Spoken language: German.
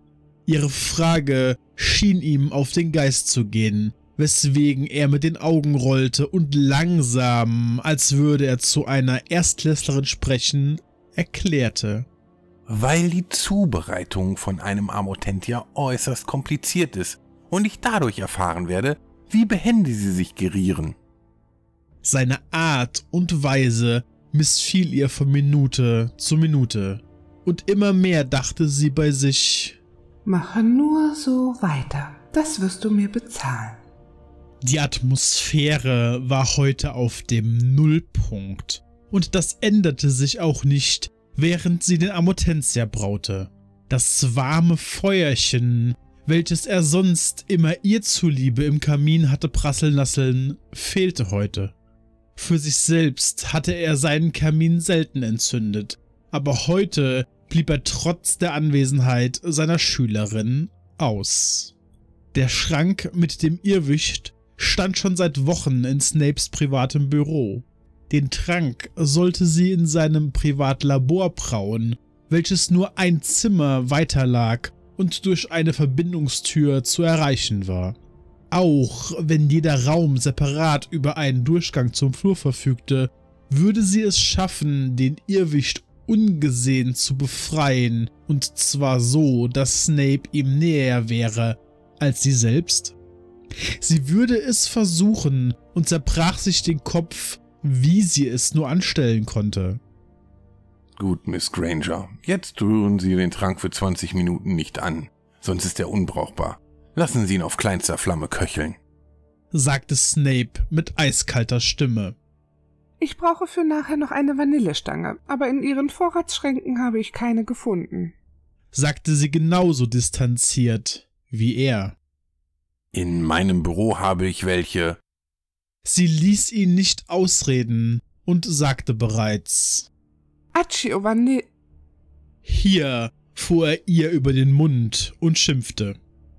Ihre Frage schien ihm auf den Geist zu gehen, weswegen er mit den Augen rollte und langsam, als würde er zu einer Erstklässlerin sprechen, erklärte. Weil die Zubereitung von einem Amotentia äußerst kompliziert ist und ich dadurch erfahren werde, wie behende sie sich gerieren. Seine Art und Weise missfiel ihr von Minute zu Minute, und immer mehr dachte sie bei sich, Mache nur so weiter, das wirst du mir bezahlen. Die Atmosphäre war heute auf dem Nullpunkt, und das änderte sich auch nicht, während sie den Amotentia braute. Das warme Feuerchen, welches er sonst immer ihr zuliebe im Kamin hatte prasseln lassen, fehlte heute. Für sich selbst hatte er seinen Kamin selten entzündet, aber heute blieb er trotz der Anwesenheit seiner Schülerin aus. Der Schrank mit dem Irrwicht stand schon seit Wochen in Snapes privatem Büro. Den Trank sollte sie in seinem Privatlabor brauen, welches nur ein Zimmer weiter lag und durch eine Verbindungstür zu erreichen war. Auch wenn jeder Raum separat über einen Durchgang zum Flur verfügte, würde sie es schaffen, den Irrwicht ungesehen zu befreien, und zwar so, dass Snape ihm näher wäre als sie selbst. Sie würde es versuchen und zerbrach sich den Kopf, wie sie es nur anstellen konnte. Gut, Miss Granger, jetzt rühren Sie den Trank für 20 Minuten nicht an, sonst ist er unbrauchbar. Lassen Sie ihn auf kleinster Flamme köcheln, sagte Snape mit eiskalter Stimme. Ich brauche für nachher noch eine Vanillestange, aber in Ihren Vorratsschränken habe ich keine gefunden, sagte sie genauso distanziert wie er. In meinem Büro habe ich welche. Sie ließ ihn nicht ausreden und sagte bereits Accio Vanille. Hier fuhr er ihr über den Mund und schimpfte.